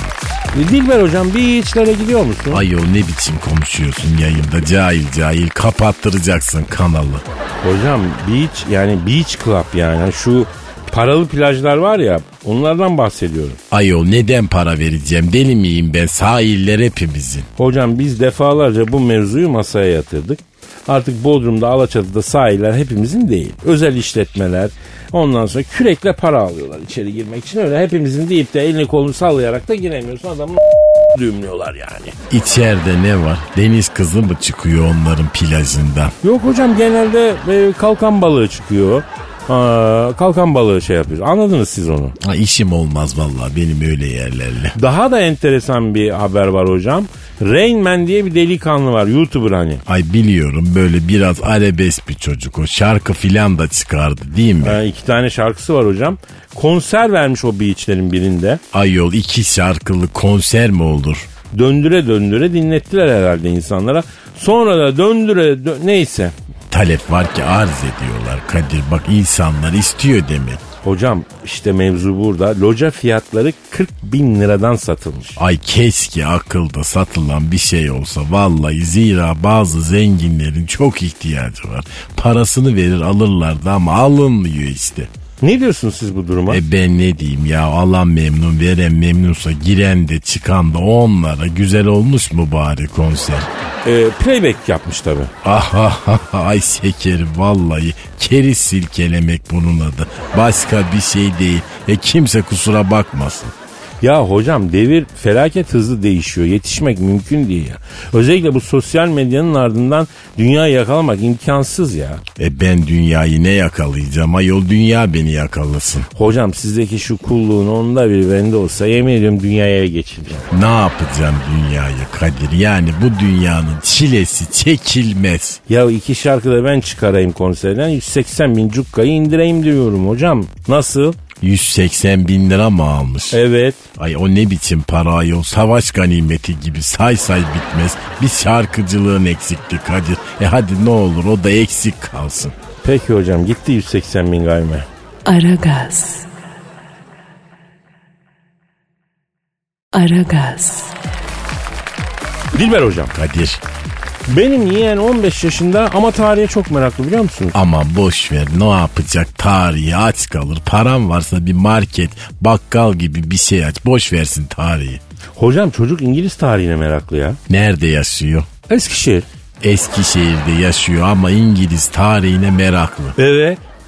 E, Dilber hocam bir içlere gidiyor musun? Ayol ne biçim konuşuyorsun yayında cahil cahil kapattıracaksın kanalı. Hocam beach yani beach club yani hani şu paralı plajlar var ya onlardan bahsediyorum. Ayol neden para vereceğim deli miyim ben sahiller hepimizin. Hocam biz defalarca bu mevzuyu masaya yatırdık. Artık Bodrum'da, Alaçatı'da sahiller hepimizin değil. Özel işletmeler ondan sonra kürekle para alıyorlar içeri girmek için. Öyle hepimizin deyip de elini kolunu sallayarak da giremiyorsun. Adamın düğümlüyorlar yani. İçeride ne var deniz kızı mı çıkıyor onların plajından. Yok hocam genelde e, kalkan balığı çıkıyor. Aa, kalkan balığı şey yapıyor. Anladınız siz onu. Ha, işim olmaz vallahi benim öyle yerlerle. Daha da enteresan bir haber var hocam. Rain Man diye bir delikanlı var. YouTuber hani. Ay biliyorum böyle biraz arabesk bir çocuk o şarkı filan da çıkardı değil mi? Ee, iki tane şarkısı var hocam. Konser vermiş o beachlerin birinde. Ayol iki şarkılı konser mi olur? Döndüre döndüre dinlettiler herhalde insanlara. Sonra da döndüre dö- neyse. Talep var ki arz ediyorlar Kadir bak insanlar istiyor demek. Hocam işte mevzu burada. Loca fiyatları 40 bin liradan satılmış. Ay keşke akılda satılan bir şey olsa vallahi zira bazı zenginlerin çok ihtiyacı var. Parasını verir alırlardı ama alınmıyor işte. Ne diyorsunuz siz bu duruma? E ben ne diyeyim ya alan memnun veren memnunsa giren de çıkan da onlara güzel olmuş mu bari konser? Ee, playback yapmış tabii. Ah ah ah, ah, ay şekerim vallahi keriz silkelemek bunun adı. Başka bir şey değil. E kimse kusura bakmasın. Ya hocam devir felaket hızlı değişiyor. Yetişmek mümkün değil ya. Özellikle bu sosyal medyanın ardından dünyayı yakalamak imkansız ya. E ben dünyayı ne yakalayacağım ayol dünya beni yakalasın. Hocam sizdeki şu kulluğun onda bir bende olsa yemin ediyorum dünyaya ele geçireceğim. Ne yapacağım dünyayı Kadir? Yani bu dünyanın çilesi çekilmez. Ya iki şarkı da ben çıkarayım konserden 180 bin cukkayı indireyim diyorum hocam. Nasıl? 180 bin lira mı almış? Evet. Ay o ne biçim para ayol savaş ganimeti gibi say say bitmez. Bir şarkıcılığın eksikti Kadir. E hadi ne olur o da eksik kalsın. Peki hocam gitti 180 bin gayme. Aragaz. Aragaz. Dilber hocam. Kadir Benim yeğen 15 yaşında ama tarihe çok meraklı biliyor musunuz? ama boş ver ne yapacak tarihi aç kalır. Param varsa bir market bakkal gibi bir şey aç boş versin tarihi. Hocam çocuk İngiliz tarihine meraklı ya. Nerede yaşıyor? Eskişehir. Eskişehir'de yaşıyor ama İngiliz tarihine meraklı. Evet.